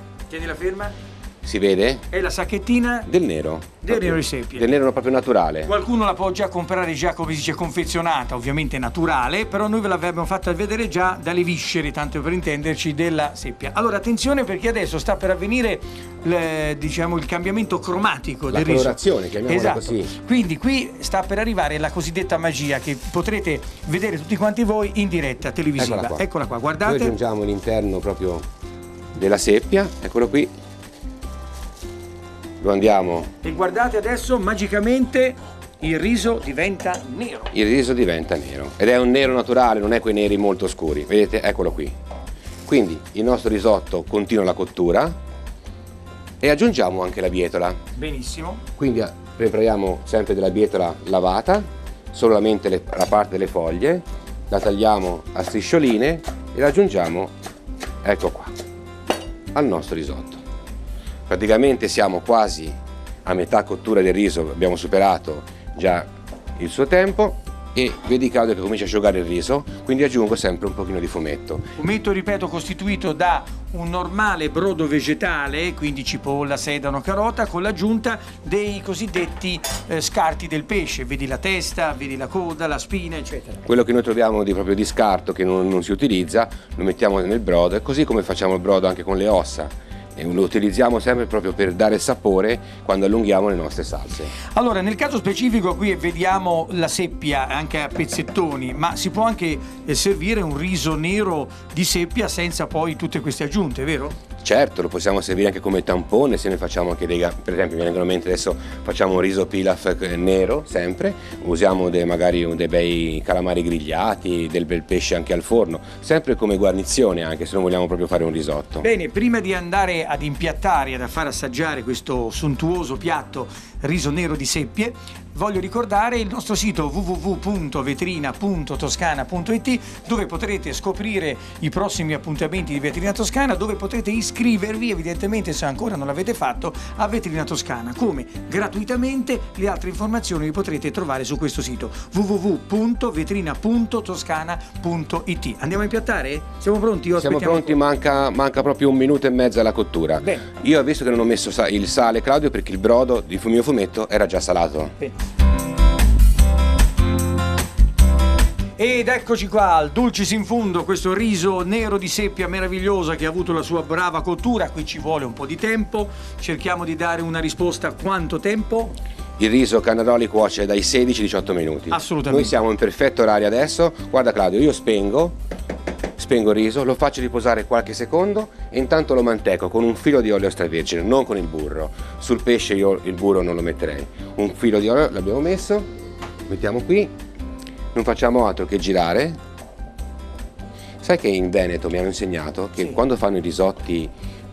Tieni la ferma si vede? È la sacchettina del nero. Del nero di seppie. Del nero proprio naturale. Qualcuno la può già comprare già come si dice confezionata, ovviamente naturale, però noi ve l'abbiamo fatta vedere già dalle viscere, tanto per intenderci, della seppia. Allora attenzione perché adesso sta per avvenire le, diciamo il cambiamento cromatico la del riso. La colorazione, chiamiamola esatto. così. Quindi qui sta per arrivare la cosiddetta magia che potrete vedere tutti quanti voi in diretta televisiva. Eccola qua, Eccola qua guardate. Noi aggiungiamo l'interno proprio della seppia, eccolo qui lo andiamo. E guardate adesso magicamente il riso diventa nero. Il riso diventa nero ed è un nero naturale, non è quei neri molto scuri. Vedete, eccolo qui. Quindi il nostro risotto continua la cottura e aggiungiamo anche la bietola. Benissimo. Quindi eh, prepariamo sempre della bietola lavata, solamente le- la parte delle foglie, la tagliamo a striscioline e la aggiungiamo, ecco qua, al nostro risotto. Praticamente siamo quasi a metà cottura del riso, abbiamo superato già il suo tempo e vedi Claudio che comincia a asciugare il riso, quindi aggiungo sempre un pochino di fumetto. Fumetto, ripeto, costituito da un normale brodo vegetale, quindi cipolla, sedano, carota, con l'aggiunta dei cosiddetti eh, scarti del pesce. Vedi la testa, vedi la coda, la spina, eccetera. Quello che noi troviamo di proprio di scarto che non, non si utilizza lo mettiamo nel brodo, e così come facciamo il brodo anche con le ossa. E lo utilizziamo sempre proprio per dare sapore quando allunghiamo le nostre salse. Allora, nel caso specifico qui vediamo la seppia anche a pezzettoni, ma si può anche eh, servire un riso nero di seppia senza poi tutte queste aggiunte, vero? Certo, lo possiamo servire anche come tampone se noi facciamo anche dei, per esempio mi vengono in mente adesso facciamo un riso pilaf eh, nero sempre, usiamo dei, magari dei bei calamari grigliati, del bel pesce anche al forno, sempre come guarnizione anche se non vogliamo proprio fare un risotto. Bene, prima di andare ad impiattare e a far assaggiare questo sontuoso piatto riso nero di seppie, voglio ricordare il nostro sito www.vetrina.toscana.it dove potrete scoprire i prossimi appuntamenti di Vetrina Toscana, dove potrete iscrivervi, evidentemente se ancora non l'avete fatto, a Vetrina Toscana. Come? Gratuitamente le altre informazioni le potrete trovare su questo sito www.vetrina.toscana.it. Andiamo a impiattare? Siamo pronti? Io Siamo pronti, manca, manca proprio un minuto e mezzo alla cottura. Bene. Io ho visto che non ho messo il sale, Claudio, perché il brodo di mio fumetto era già salato. Ed eccoci qua, al dulcis in fundo, questo riso nero di seppia meravigliosa che ha avuto la sua brava cottura, qui ci vuole un po' di tempo, cerchiamo di dare una risposta a quanto tempo? Il riso cannaroli cuoce dai 16 ai 18 minuti. Assolutamente. Noi siamo in perfetto orario adesso. Guarda Claudio, io spengo, spengo il riso, lo faccio riposare qualche secondo e intanto lo manteco con un filo di olio extravergine, non con il burro. Sul pesce io il burro non lo metterei. Un filo di olio l'abbiamo messo, mettiamo qui, non facciamo altro che girare. Sai che in Veneto mi hanno insegnato che Sì. quando fanno i risotti